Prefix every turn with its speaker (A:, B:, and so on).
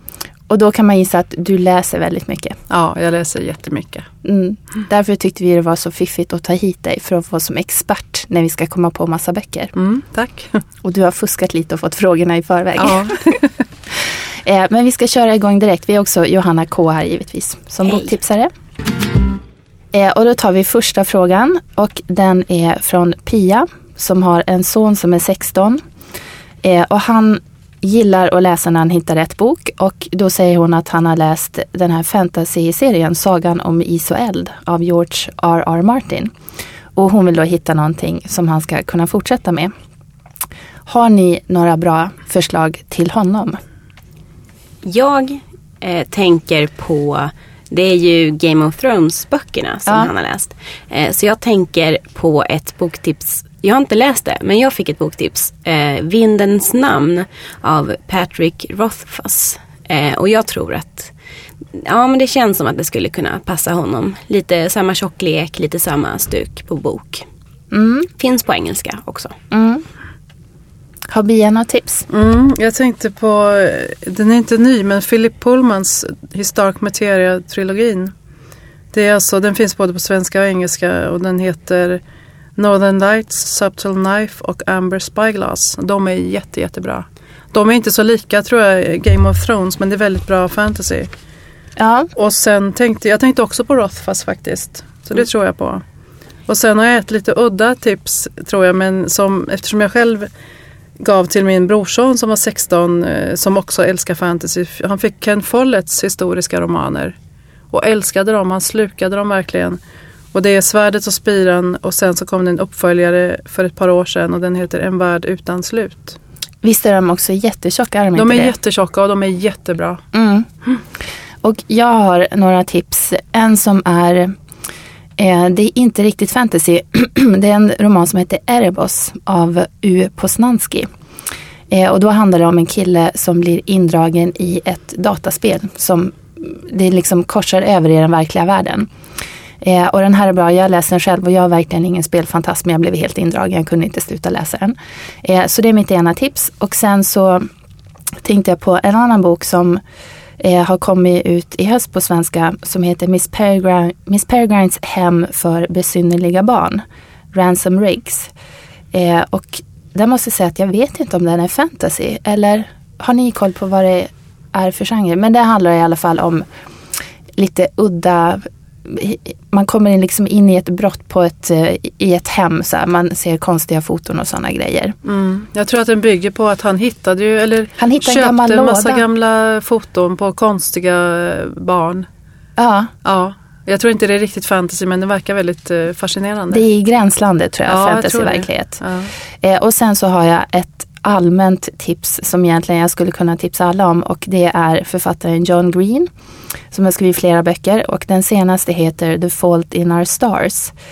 A: Och då kan man gissa att du läser väldigt mycket.
B: Ja, jag läser jättemycket.
A: Mm. Därför tyckte vi det var så fiffigt att ta hit dig för att få som expert när vi ska komma på massa böcker.
B: Mm, tack.
A: Och du har fuskat lite och fått frågorna i förväg. Ja. Eh, men vi ska köra igång direkt. Vi har också Johanna K här givetvis som Hej. boktipsare. Eh, och då tar vi första frågan och den är från Pia som har en son som är 16. Eh, och han gillar att läsa när han hittar rätt bok och då säger hon att han har läst den här fantasy-serien Sagan om is och eld av George R.R. Martin. Och hon vill då hitta någonting som han ska kunna fortsätta med. Har ni några bra förslag till honom?
C: Jag eh, tänker på det är ju Game of Thrones böckerna som ja. han har läst. Eh, så jag tänker på ett boktips. Jag har inte läst det men jag fick ett boktips. Eh, Vindens namn av Patrick Rothfuss. Eh, och jag tror att Ja men det känns som att det skulle kunna passa honom. Lite samma tjocklek, lite samma stuk på bok. Mm. Finns på engelska också.
A: Mm. Har Bia några tips?
B: Mm, jag tänkte på, den är inte ny, men Philip Pullmans Historic Materia-trilogin. Det är alltså, den finns både på svenska och engelska och den heter Northern Lights, Subtle Knife och Amber Spyglass. De är jätte, jättebra. De är inte så lika tror jag Game of Thrones men det är väldigt bra fantasy.
A: Ja,
B: Och sen tänkte jag tänkte också på Rothfuss faktiskt. Så det tror jag på. Och sen har jag ett lite udda tips tror jag men som eftersom jag själv gav till min brorson som var 16 eh, som också älskar fantasy. Han fick Ken Folletts historiska romaner och älskade dem. Han slukade dem verkligen. Och det är Svärdet och spiran och sen så kom det en uppföljare för ett par år sedan och den heter En värld utan slut.
A: visst är de också jättetjocka? Är de,
B: De är
A: det?
B: jättetjocka och de är jättebra.
A: Mm. Och jag har några tips. En som är, Eh, det är inte riktigt fantasy. det är en roman som heter Erebos av U. Posnanski. Eh, och då handlar det om en kille som blir indragen i ett dataspel som mm, det liksom korsar över i den verkliga världen. Eh, och den här är bra, jag läser den själv och jag är verkligen ingen spelfantast men jag blev helt indragen, jag kunde inte sluta läsa den. Eh, så det är mitt ena tips. Och sen så tänkte jag på en annan bok som eh, har kommit ut i höst på svenska som heter Miss, Peregrine, Miss Peregrines hem för besynnerliga barn. Ransom Riggs. Eh, och där måste jag säga att jag vet inte om den är fantasy. Eller har ni koll på vad det är för genre? Men det handlar i alla fall om lite udda man kommer in, liksom in i ett brott på ett, eh, i ett hem. Så här. Man ser konstiga foton och sådana grejer.
B: Mm. Jag tror att den bygger på att han hittade ju, eller
A: Han hittade en
B: köpte
A: gammal
B: en massa
A: låda.
B: gamla foton på konstiga eh, barn.
A: Ja,
B: Ja, jag tror inte det är riktigt fantasy men det verkar väldigt eh, fascinerande.
A: det är i gränslandet tror jag,
B: Ja, jag tror det.
A: fantasy-verklighet.
B: Ja.
A: Och sen så har jag ett allmänt tips som egentligen jag skulle kunna tipsa alla om och det är författaren John Green som har skrivit flera böcker och den senaste heter The Fault in Our Stars.